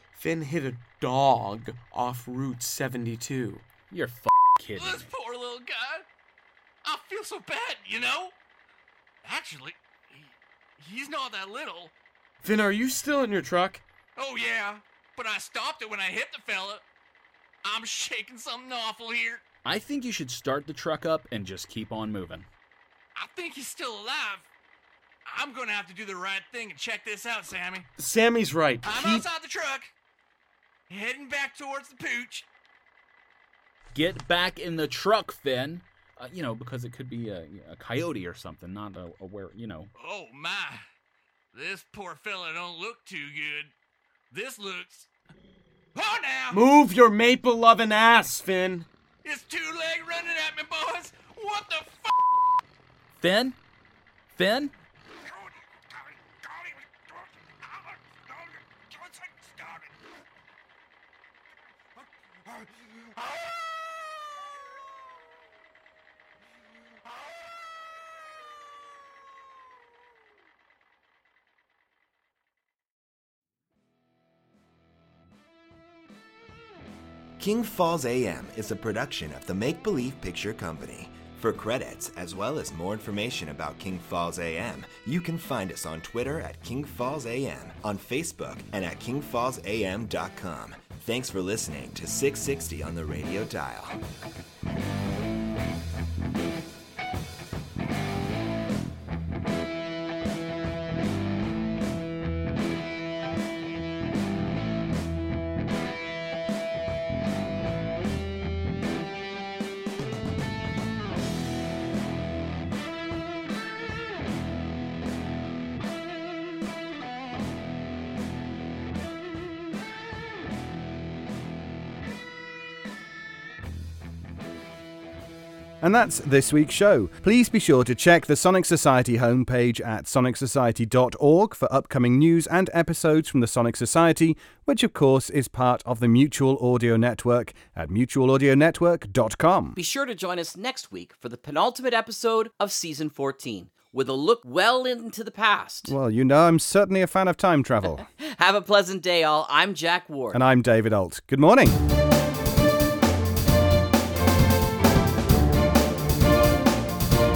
Finn hit a dog off Route 72. You're f- kidding. This poor little guy. I feel so bad, you know? Actually, he, he's not that little. Finn, are you still in your truck? Oh, yeah, but I stopped it when I hit the fella. I'm shaking something awful here. I think you should start the truck up and just keep on moving. I think he's still alive. I'm gonna have to do the right thing and check this out, Sammy. Sammy's right. I'm He- outside the truck, heading back towards the pooch. Get back in the truck, Finn. Uh, you know, because it could be a, a coyote or something, not a, a were. You know, Oh my, this poor fella don't look too good. This looks. Oh now, Move your maple loving ass, Finn. it's two leg running at me, boys. What the f? Finn, Finn. King Falls AM is a production of the Make Believe Picture Company. For credits, as well as more information about King Falls AM, you can find us on Twitter at King Falls AM, on Facebook, and at kingfallsam.com. Thanks for listening to 660 on the radio dial. And that's this week's show. Please be sure to check the Sonic Society homepage at sonicsociety.org for upcoming news and episodes from the Sonic Society, which of course is part of the Mutual Audio Network at mutualaudionetwork.com. Be sure to join us next week for the penultimate episode of season 14 with a look well into the past. Well, you know I'm certainly a fan of time travel. Have a pleasant day, all. I'm Jack Ward. and I'm David Alt. Good morning.